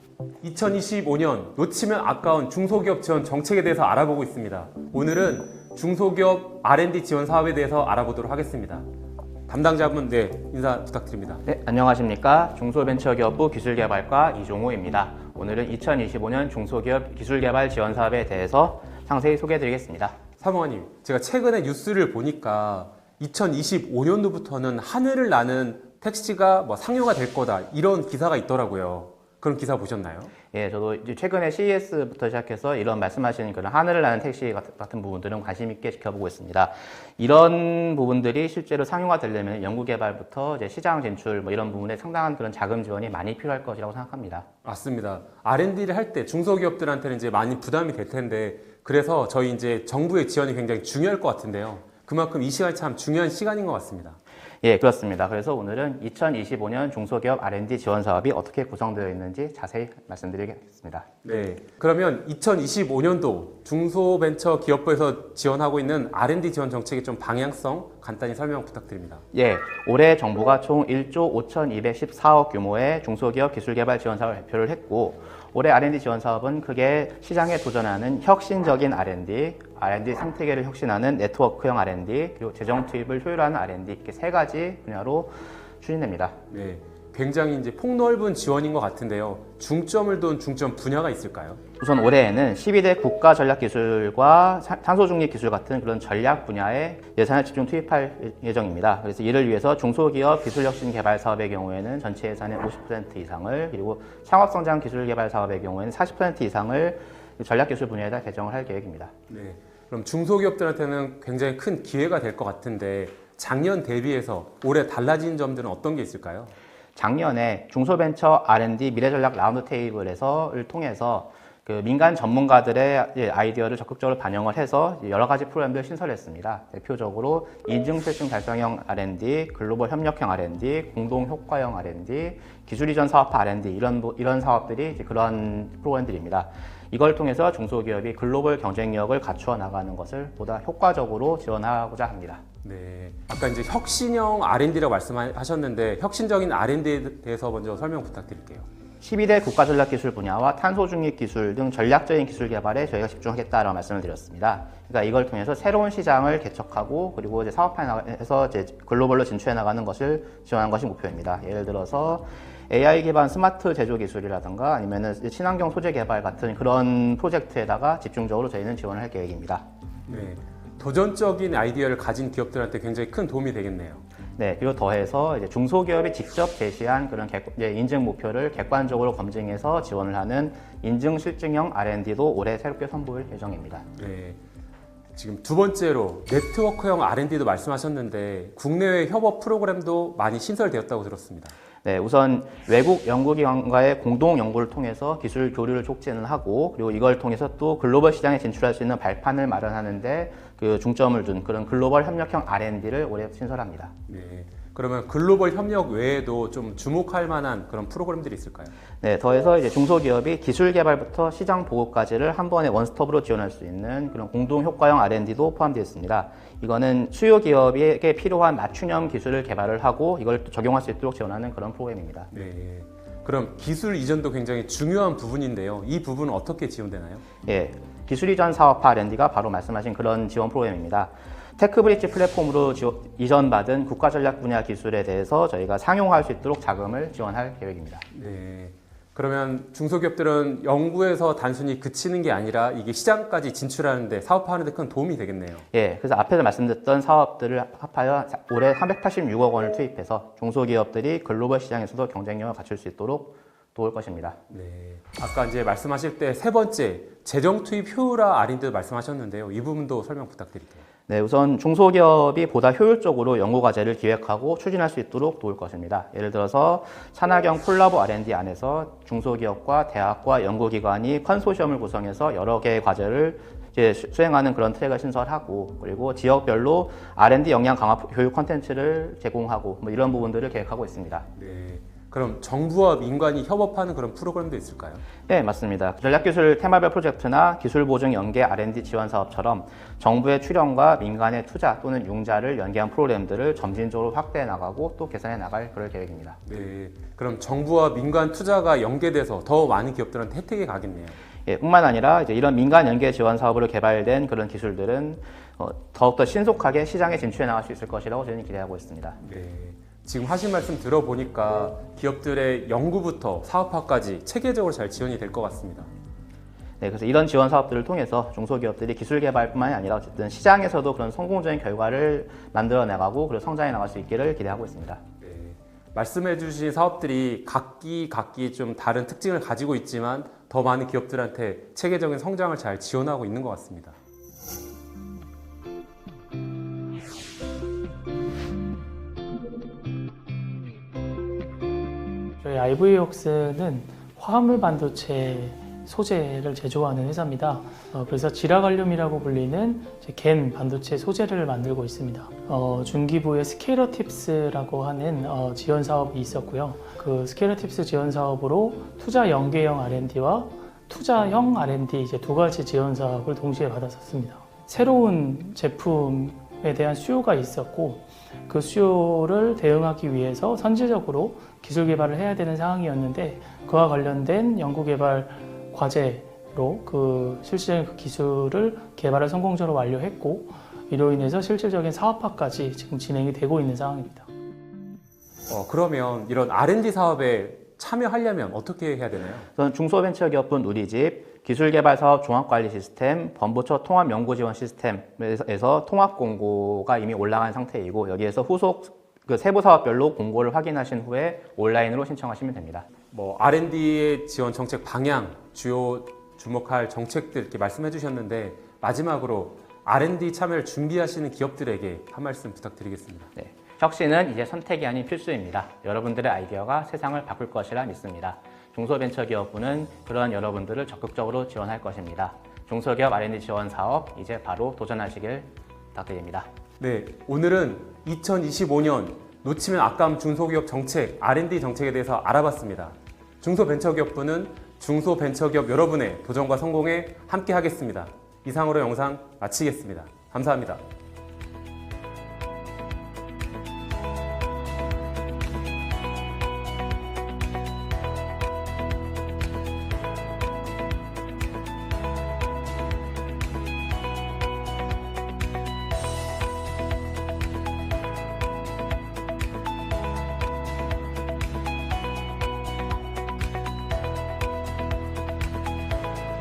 2025년 놓치면 아까운 중소기업 지원 정책에 대해서 알아보고 있습니다. 오늘은 중소기업 R&D 지원 사업에 대해서 알아보도록 하겠습니다. 담당자분 네 인사 부탁드립니다. 네, 안녕하십니까 중소벤처기업부 기술개발과 이종호입니다. 오늘은 2025년 중소기업 기술개발 지원 사업에 대해서 상세히 소개해드리겠습니다. 사무관님, 제가 최근에 뉴스를 보니까 2025년도부터는 하늘을 나는 택시가 뭐 상용화 될 거다 이런 기사가 있더라고요. 그런 기사 보셨나요? 예, 저도 이제 최근에 CES부터 시작해서 이런 말씀하시는 그런 하늘을 나는 택시 같은, 부분들은 관심 있게 지켜보고 있습니다. 이런 부분들이 실제로 상용화 되려면 연구 개발부터 이제 시장 진출 뭐 이런 부분에 상당한 그런 자금 지원이 많이 필요할 것이라고 생각합니다. 맞습니다. R&D를 할 때 중소기업들한테는 이제 많이 부담이 될 텐데 그래서 저희 이제 정부의 지원이 굉장히 중요할 것 같은데요. 그만큼 이 시간이 참 중요한 시간인 것 같습니다. 예, 그렇습니다. 그래서 오늘은 2025년 중소기업 R&D 지원 사업이 어떻게 구성되어 있는지 자세히 말씀드리겠습니다. 네. 그러면 2025년도 중소벤처기업부에서 지원하고 있는 R&D 지원 정책의 좀 방향성 간단히 설명 부탁드립니다. 예, 올해 정부가 총 1조 5,214억 규모의 중소기업 기술개발 지원 사업을 발표를 했고 올해 R&D 지원 사업은 크게 시장에 도전하는 혁신적인 R&D, R&D 생태계를 혁신하는 네트워크형 R&D, 그리고 재정 투입을 효율화하는 R&D 이렇게 세 가지 분야로 추진됩니다. 네. 굉장히 이제 폭넓은 지원인 것 같은데요. 중점을 둔 중점 분야가 있을까요? 우선 올해에는 12대 국가 전략 기술과 사- 탄소 중립 기술 같은 그런 전략 분야에 예산을 집중 투입할 예정입니다. 그래서 이를 위해서 중소기업 기술 혁신 개발 사업의 경우에는 전체 예산의 50% 이상을 그리고 창업 성장 기술 개발 사업의 경우에는 40% 이상을 전략 기술 분야에다 배정을 할 계획입니다. 네. 그럼 중소기업들한테는 굉장히 큰 기회가 될 것 같은데 작년 대비해서 올해 달라진 점들은 어떤 게 있을까요? 작년에 중소벤처 R&D 미래전략 라운드 테이블에서를 통해서 그 민간 전문가들의 아이디어를 적극적으로 반영을 해서 여러 가지 프로그램들을 신설했습니다. 대표적으로 이중 실증 달성형 R&D, 글로벌 협력형 R&D, 공동 효과형 R&D, 기술 이전 사업화 R&D 이런 부- 이런 사업들이 그런 프로그램들입니다. 이걸 통해서 중소기업이 글로벌 경쟁력을 갖추어 나가는 것을 보다 효과적으로 지원하고자 합니다. 네. 아까 이제 혁신형 R&D라고 말씀하셨는데 혁신적인 R&D에 대해서 먼저 설명 부탁드릴게요. 12대 국가전략 기술 분야와 탄소 중립 기술 등 전략적인 기술 개발에 저희가 집중하겠다라고 말씀을 드렸습니다. 그러니까 이걸 통해서 새로운 시장을 개척하고 그리고 이제 사업화해서 이제 글로벌로 진출해 나가는 것을 지원하는 것이 목표입니다. 예를 들어서 AI 기반 스마트 제조 기술이라든가 아니면은 친환경 소재 개발 같은 그런 프로젝트에다가 집중적으로 저희는 지원을 할 계획입니다. 네. 도전적인 아이디어를 가진 기업들한테 굉장히 큰 도움이 되겠네요. 네, 그리고 더해서 이제 중소기업이 직접 제시한 그런 객- 인증 목표를 객관적으로 검증해서 지원을 하는 인증 실증형 R&D도 올해 새롭게 선보일 예정입니다. 네. 지금 두 번째로 네트워크형 R&D도 말씀하셨는데 국내외 협업 프로그램도 많이 신설되었다고 들었습니다. 네, 우선 외국 연구기관과의 공동 연구를 통해서 기술 교류를 촉진을 하고 그리고 이걸 통해서 또 글로벌 시장에 진출할 수 있는 발판을 마련하는데 그 중점을 둔 그런 글로벌 협력형 R&D를 올해 신설합니다. 네. 그러면 글로벌 협력 외에도 좀 주목할 만한 그런 프로그램들이 있을까요? 네, 더해서 이제 중소기업이 기술 개발부터 시장 보급까지를 한 번에 원스톱으로 지원할 수 있는 그런 공동 효과형 R&D도 포함되어 있습니다. 이거는 수요 기업에게 필요한 맞춤형 기술을 개발을 하고 이걸 또 적용할 수 있도록 지원하는 그런 프로그램입니다. 네. 그럼 기술 이전도 굉장히 중요한 부분인데요. 이 부분은 어떻게 지원되나요? 예, 기술 이전 사업화 R&D가 바로 말씀하신 그런 지원 프로그램입니다. 테크브릿지 플랫폼으로 지원, 이전받은 국가 전략 분야 기술에 대해서 저희가 상용화할 수 있도록 자금을 지원할 계획입니다. 네. 그러면 중소기업들은 연구에서 단순히 그치는 게 아니라 이게 시장까지 진출하는데 사업화하는데 큰 도움이 되겠네요. 예, 그래서 앞에서 말씀드렸던 사업들을 합하여 올해 386억 원을 투입해서 중소기업들이 글로벌 시장에서도 경쟁력을 갖출 수 있도록 도울 것입니다. 네. 아까 이제 말씀하실 때 세 번째 재정 투입 효율화 R&D도 말씀하셨는데요. 이 부분도 설명 부탁드릴게요. 네, 우선 중소기업이 보다 효율적으로 연구 과제를 기획하고 추진할 수 있도록 도울 것입니다. 예를 들어서 산하경 콜라보 R&D 안에서 중소기업과 대학과 연구기관이 컨소시엄을 구성해서 여러 개의 과제를 수행하는 그런 트랙을 신설하고 그리고 지역별로 R&D 역량 강화 교육 콘텐츠를 제공하고 뭐 이런 부분들을 계획하고 있습니다. 네. 그럼 정부와 민간이 협업하는 그런 프로그램도 있을까요? 네, 맞습니다. 전략기술 테마별 프로젝트나 기술 보증 연계 R&D 지원 사업처럼 정부의 출연과 민간의 투자 또는 융자를 연계한 프로그램들을 점진적으로 확대해 나가고 또 개선해 나갈 그럴 계획입니다. 네. 그럼 정부와 민간 투자가 연계돼서 더 많은 기업들한테 혜택이 가겠네요. 예, 뿐만 아니라 이제 이런 민간 연계 지원 사업으로 개발된 그런 기술들은 어, 더욱더 신속하게 시장에 진출해 나갈 수 있을 것이라고 저희는 기대하고 있습니다. 네. 지금 하신 말씀 들어보니까 기업들의 연구부터 사업화까지 체계적으로 잘 지원이 될 것 같습니다. 네, 그래서 이런 지원 사업들을 통해서 중소기업들이 기술 개발뿐만이 아니라 어쨌든 시장에서도 그런 성공적인 결과를 만들어 나가고 그리고 성장해 나갈 수 있기를 기대하고 있습니다. 네. 말씀해 주신 사업들이 각기 각기 좀 다른 특징을 가지고 있지만 더 많은 기업들한테 체계적인 성장을 잘 지원하고 있는 것 같습니다. 저희 IV웍스는 화합물 반도체 소재를 제조하는 회사입니다. 어, 그래서 지라갈륨이라고 불리는 겐 반도체 소재를 만들고 있습니다. 어, 중기부의 스케일러 팁스라고 하는 어, 지원 사업이 있었고요. 그 스케일러 팁스 지원 사업으로 투자 연계형 R&D와 투자형 R&D 이제 두 가지 지원 사업을 동시에 받았었습니다. 새로운 제품에 대한 수요가 있었고 그 수요를 대응하기 위해서 선제적으로 기술 개발을 해야 되는 상황이었는데 그와 관련된 연구 개발 과제로 그 실질적인 그 기술을 개발을 성공적으로 완료했고 이로 인해서 실질적인 사업화까지 지금 진행이 되고 있는 상황입니다. 어, 그러면 이런 R&D 사업에 참여하려면 어떻게 해야 되나요? 우선 중소벤처기업분 우리 집 기술개발사업 종합관리 시스템, 범부처 통합 연구 지원 시스템에서 통합 공고가 이미 올라간 상태이고 여기에서 후속 그 세부 사업별로 공고를 확인하신 후에 온라인으로 신청하시면 됩니다. 뭐 R&D의 지원 정책 방향, 주요 주목할 정책들 이렇게 말씀해 주셨는데 마지막으로 R&D 참여를 준비하시는 기업들에게 한 말씀 부탁드리겠습니다. 네. 혁신은 이제 선택이 아닌 필수입니다. 여러분들의 아이디어가 세상을 바꿀 것이라 믿습니다. 중소벤처기업부는 그러한 여러분들을 적극적으로 지원할 것입니다. 중소기업 R&D 지원 사업 이제 바로 도전하시길 부탁드립니다. 네, 오늘은 2025년 놓치면 아까운 중소기업 정책, R&D 정책에 대해서 알아봤습니다. 중소벤처기업부는 중소벤처기업 여러분의 도전과 성공에 함께 하겠습니다. 이상으로 영상 마치겠습니다. 감사합니다.